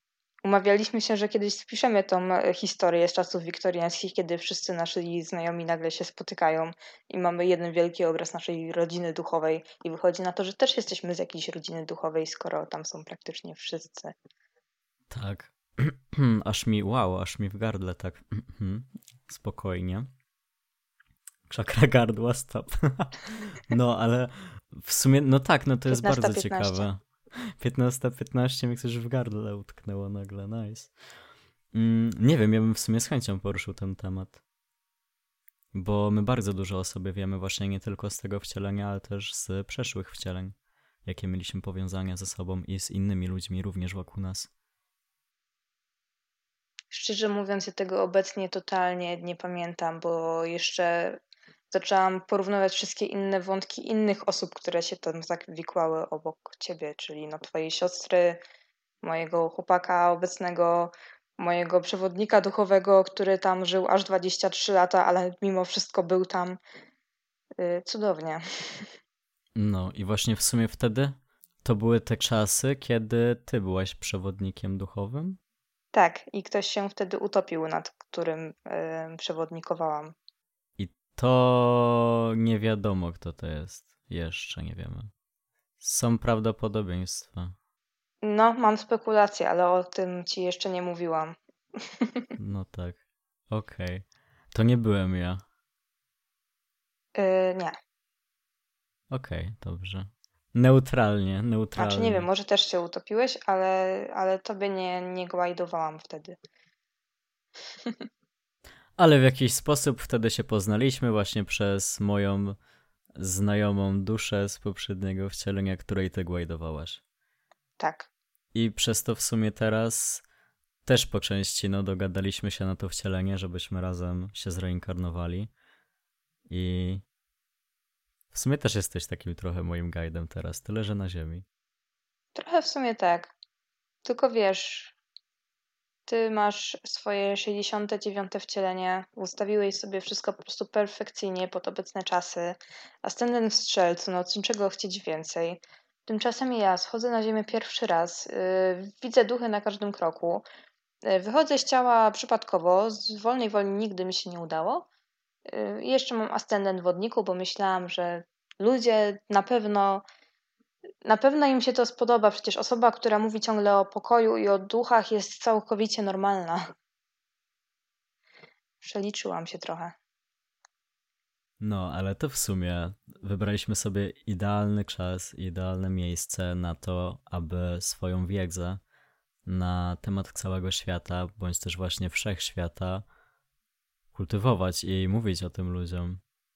Umawialiśmy się, że kiedyś spiszemy tą e, historię z czasów wiktoriańskich, kiedy wszyscy nasi znajomi nagle się spotykają i mamy jeden wielki obraz naszej rodziny duchowej i wychodzi na to, że też jesteśmy z jakiejś rodziny duchowej, skoro tam są praktycznie wszyscy. Tak. aż mi, wow, aż mi w gardle tak spokojnie. Czakra gardła, stop. no, ale w sumie, no tak, no to jest bardzo 15. ciekawe. 15-15 mi coś w gardle utknęło nagle, nice. Mm, nie wiem, ja bym w sumie z chęcią poruszył ten temat. Bo my bardzo dużo o sobie wiemy właśnie nie tylko z tego wcielenia, ale też z przeszłych wcieleń, jakie mieliśmy powiązania ze sobą i z innymi ludźmi również wokół nas. Szczerze mówiąc, ja tego obecnie totalnie nie pamiętam, bo jeszcze zaczęłam porównywać wszystkie inne wątki innych osób, które się tam zawikłały obok ciebie, czyli no twojej siostry, mojego chłopaka obecnego, mojego przewodnika duchowego, który tam żył aż 23 lata, ale mimo wszystko był tam. Yy, cudownie. No i właśnie w sumie wtedy to były te czasy, kiedy ty byłaś przewodnikiem duchowym? Tak, i ktoś się wtedy utopił, nad którym yy, przewodnikowałam. To nie wiadomo, kto to jest. Jeszcze nie wiemy. Są prawdopodobieństwa. No, mam spekulacje, ale o tym ci jeszcze nie mówiłam. No tak. Okej. Okay. To nie byłem ja. Yy, nie. Okej, okay, dobrze. Neutralnie, neutralnie. Znaczy nie wiem, może też się utopiłeś, ale, ale tobie nie, nie głajdowałam wtedy. ale w jakiś sposób wtedy się poznaliśmy właśnie przez moją znajomą duszę z poprzedniego wcielenia, której ty głajdowałaś. Tak. I przez to w sumie teraz też po części no, dogadaliśmy się na to wcielenie, żebyśmy razem się zreinkarnowali. I w sumie też jesteś takim trochę moim guidem teraz, tyle że na ziemi. Trochę w sumie tak. Tylko wiesz, ty masz swoje 69. wcielenie, ustawiłeś sobie wszystko po prostu perfekcyjnie pod obecne czasy. Ascendent w strzelcu, no czego chcieć więcej. Tymczasem ja schodzę na ziemię pierwszy raz, yy, widzę duchy na każdym kroku. Yy, wychodzę z ciała przypadkowo, z wolnej woli nigdy mi się nie udało. Yy, jeszcze mam ascendent wodniku, bo myślałam, że ludzie na pewno na pewno im się to spodoba, przecież osoba, która mówi ciągle o pokoju i o duchach jest całkowicie normalna. Przeliczyłam się trochę. No, ale to w sumie wybraliśmy sobie idealny czas, idealne miejsce na to, aby swoją wiedzę na temat całego świata, bądź też właśnie wszechświata kultywować i mówić o tym ludziom